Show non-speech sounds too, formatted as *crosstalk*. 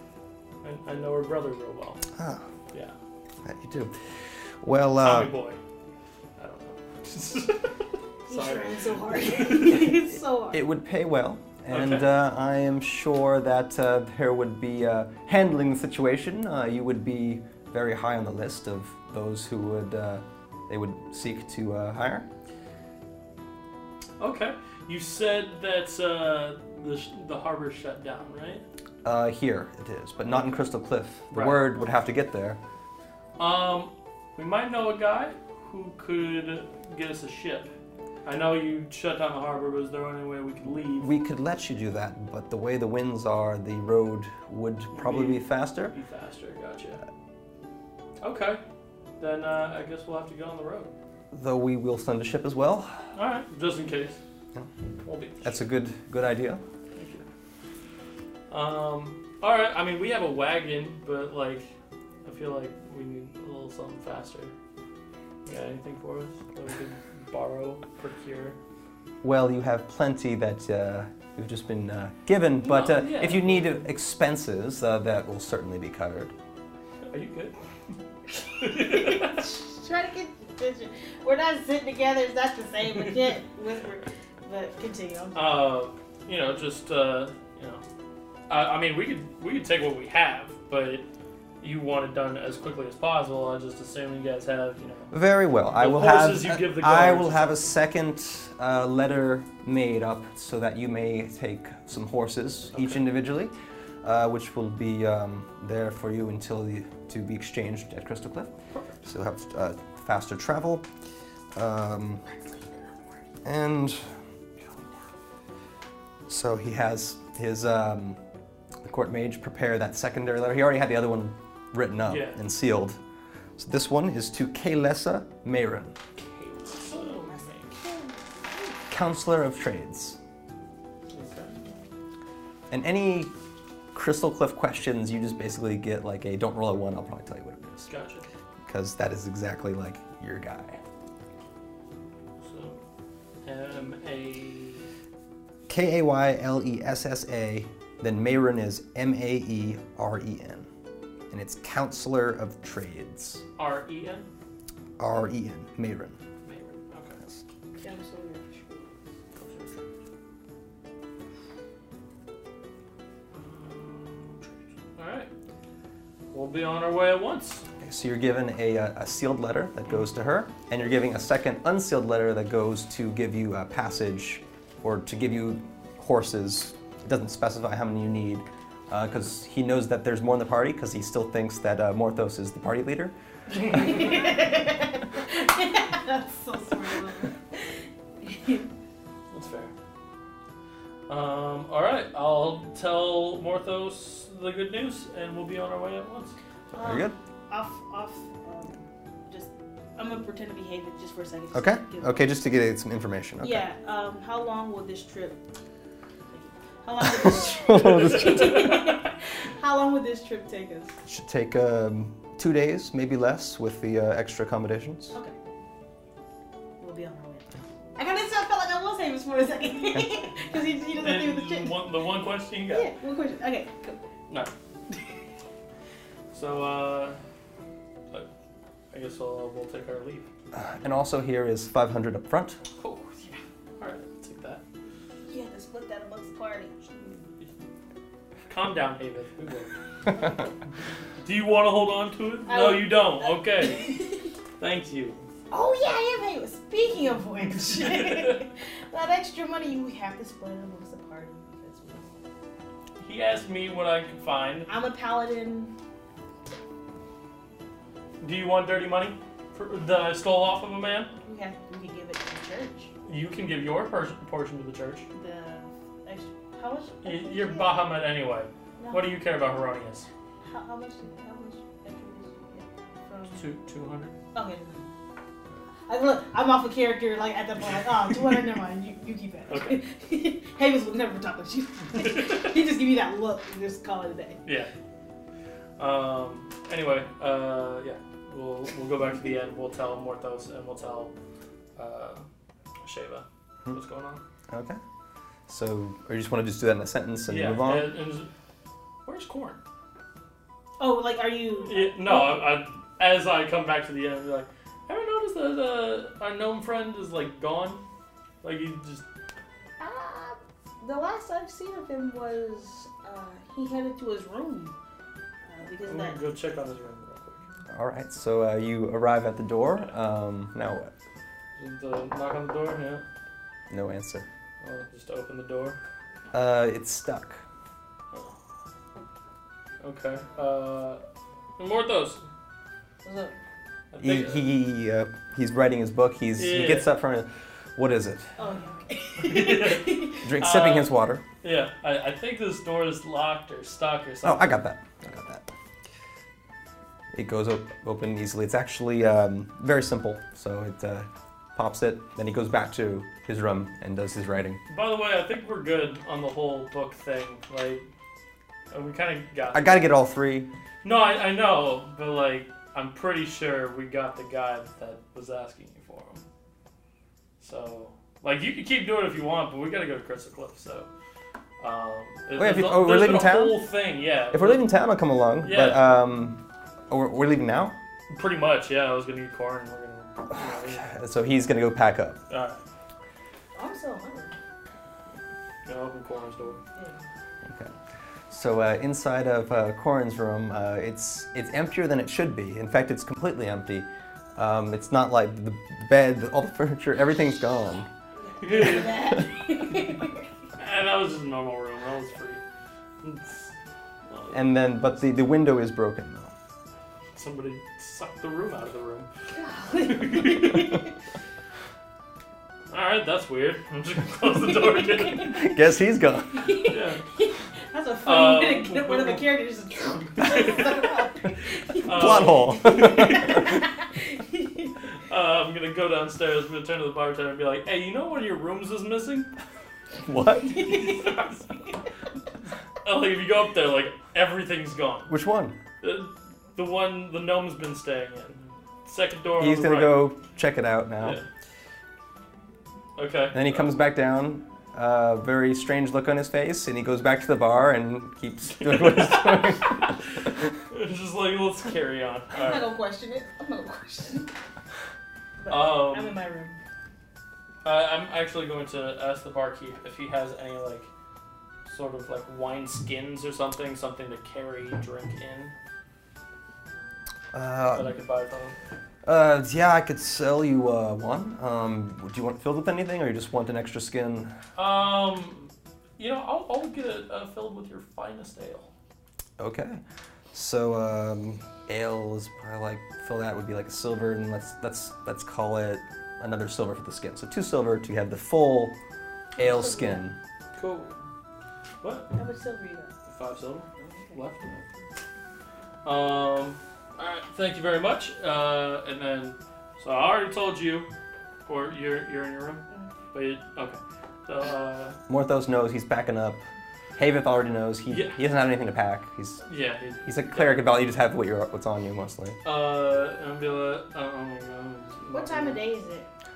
I, I know her brother real well. Ah, Yeah. that you do. Well, uh, Tommy boy. I don't know. *laughs* He's Sorry. trying so *laughs* hard. *laughs* it's so hard. it would pay well, and Okay. uh, I am sure that uh, there would be uh, handling the situation. Uh, you would be very high on the list of those who would uh, they would seek to uh, hire. Okay. You said that uh, the, sh- the harbor shut down, right? Uh, here it is, but not in Crystal Cliff. The Right. word would have to get there. Um, we might know a guy who could get us a ship. I know you shut down the harbor, but is there any way we could leave? We could let you do that, but the way the winds are, the road would probably be faster. Be faster. Gotcha. Okay. Then uh, I guess we'll have to get on the road. Though we will send a ship as well. All right, just in case. Yeah. We'll be. That's a good good idea. Thank you. Um. All right. I mean, we have a wagon, but like, I feel like we need a little something faster. You got anything for us that we could borrow, procure? Well, you have plenty that uh, you've just been uh, given, but No, uh, yeah. if you need uh, expenses, uh, that will certainly be covered. Are you good? Try to get attention. We're not sitting together. It's not the same. We can't whisper. But continue. *laughs* I'm Uh, you know, just uh, you know, I, I mean, we could we could take what we have, but you want it done as quickly as possible. I just assume you guys have, you know. Very well. I The will horses have you give the I guards. will have a second uh, letter made up so that you may take some horses each Okay. individually, uh, which will be um, there for you until the, to be exchanged at Crystal Cliff. Perfect. So you'll have uh, faster travel. Um, and so he has his um, the court mage prepare that secondary letter. He already had the other one written up Yeah. and sealed. So this one is to Kalesa Mayron, So, counselor of trades. okay. And any Crystal Cliff questions, you just basically get like a don't roll a one. I'll probably tell you what it is Gotcha. because that is exactly like your guy. So, M A. K A Y L E S S A, then Mayron is M A E R E N. And it's Counselor of Trades. R E N? R E N, Mayron. Maybe. Okay. so rich. Alright. We'll be on our way at once. Okay, So you're given a, uh, a sealed letter that goes to her, and you're giving a second unsealed letter that goes to give you a passage or to give you horses. It doesn't specify how many you need because he knows that there's more in the party because he still thinks that uh, Morthos is the party leader. That's so smart. That's fair. Um, alright, I'll tell Morthos the good news and we'll be on our way at once. Very Oh, good. Off, off. Um, just, I'm gonna pretend to be Haven just for a second. just Okay? to give- Okay, just to get some information. Okay. Yeah. Um. How long will this trip? How *laughs* long? Will this, *laughs* how long would this trip take us? Should take um, two days, maybe less, with the uh, extra accommodations. Okay. We'll be on our way. I kind of felt like I was Haven for a second *laughs* because he, he doesn't think of the And trip. one, the one question you got. Yeah. One question. Okay. Cool. No. so, uh, I- I guess I'll, we'll take our leave. And also here is 500 up front. Oh, yeah. Alright, take that. Yeah. Let's split that amongst the party. Calm down, David. We will. *laughs* Do you want to hold on to it? I No, will- you don't. Okay. *laughs* Thank you. Oh yeah, I am Haven. Speaking of which, *laughs* that extra money we have to split it amongst the party because we. He asked me what I could find. I'm a paladin. Do you want dirty money for, that I stole off of a man? We have we can give it to the church. You can give your pers- portion to the church. The extra, how much? Y- You're Bahamut anyway. No. What do you care about Heronius? How, how much? How much? Extra is it Two, two hundred. from? Okay. never mind. I, look, I'm off of character. Like at that point, like, oh, 200. never mind. You, you keep it. Okay. *laughs* Havens will never talk with you. *laughs* he just give you that look and just call it a day. Yeah. Um. Anyway, uh, yeah. We'll we'll go back to the end. We'll tell Morthos and we'll tell uh, Sheva. Hmm. what's going on. Okay. So, or you just want to just do that in a sentence and move on? and- and- where's corn? Oh, like, are you? Yeah, no, I, I, as I come back to the end, like, ever noticed that uh, our gnome friend is like gone? Like he just Ah, the last I've seen of him was uh, he headed to his room uh, because I'm of gonna that. go check on his room real quick. All right. So uh, you arrive at the door. Um, now what? Just, uh, knock on the door. Yeah, No answer. I'll Oh, just open the door. Uh, it's stuck. Okay. Uh, Morthos. What's up? I He, think, he uh, he's writing his book. He's he Yeah. gets up from. his- What is it? Oh, yeah, *laughs* okay. Drink, Uh, sipping his water. *laughs* yeah, I, I think this door is locked or stuck or Oh, something. I got that. I got that. It goes op- open easily. It's actually um, very simple. So it uh, pops it. Then he goes back to his room and does his writing. By the way, I think we're good on the whole book thing. Like, uh, we kind of got. I gotta get all three. No, I, I know, but like, I'm pretty sure we got the guy that was asking you for him. So, like, you can keep doing it if you want, but we gotta go to Crystal Cliff. So, um, Wait, if there's you- a- oh, we're there's leaving been a town? Whole thing, yeah. If we're leaving town, I'll come along. Yeah. But um, oh, we're, we're leaving now. pretty much, yeah. I was gonna eat corn. We're gonna. Oh, You know, So he's gonna go pack up. eat. All right, I'm so *laughs* hungry. gonna open corn's door. Yeah. So uh, inside of uh, Corin's room, uh, it's it's emptier than it should be. In fact, it's completely empty. Um, it's not like the bed, all the *laughs* furniture, everything's gone. *laughs* and that was just a normal room. That was free. It's- well, And then, but the, the window is broken though. somebody sucked the room out of the room. All right, that's weird. *laughs* I'm just gonna close the door *laughs* *laughs* again. Guess he's gone. Yeah. That's a funny Um, way to get one of the characters. *laughs* Just Um, Plot *laughs* hole. Uh, I'm gonna go downstairs. I'm gonna turn to the bartender and be like, "Hey, you know one of your rooms is missing?" what? Uh, like, if you go up there, like everything's gone. Which one? Uh, the one the gnome's been staying in. Second door. on He's the gonna right. go check it out now. Yeah. Okay. And then he comes back down, uh, very strange look on his face, and he goes back to the bar and *laughs* keeps doing what he's doing. It's just like let's carry *laughs* on. All I'm not right. gonna question it. I'm not gonna question. it. But Um, I'm in my room. Uh, I'm actually going to ask the barkeep if he has any like sort of like wine skins or something, something to carry drink in that I Uh, could buy from him. uh, yeah, I could sell you uh, one. Um, do you want it filled with anything, or you just want an extra skin? Um, you know, I'll, I'll get it uh, filled with your finest ale. Okay. So um, ale is probably like fill that would be like a silver, and let's let's let's call it another silver for the skin. So two silver to have the full ale skin. Cool. What? How much silver you got? Five silver left. Um. All right. Thank you very much. Uh, and then, so I already told you, or you're you're in your room. Mm-hmm. But you, okay. So uh, Morthos knows he's packing up. Havith already knows he Yeah. he doesn't have anything to pack. He's yeah. He, he's a cleric of value. You just have what you're what's on you mostly. uh, I'm gonna. Oh, oh my god. What time of day is it?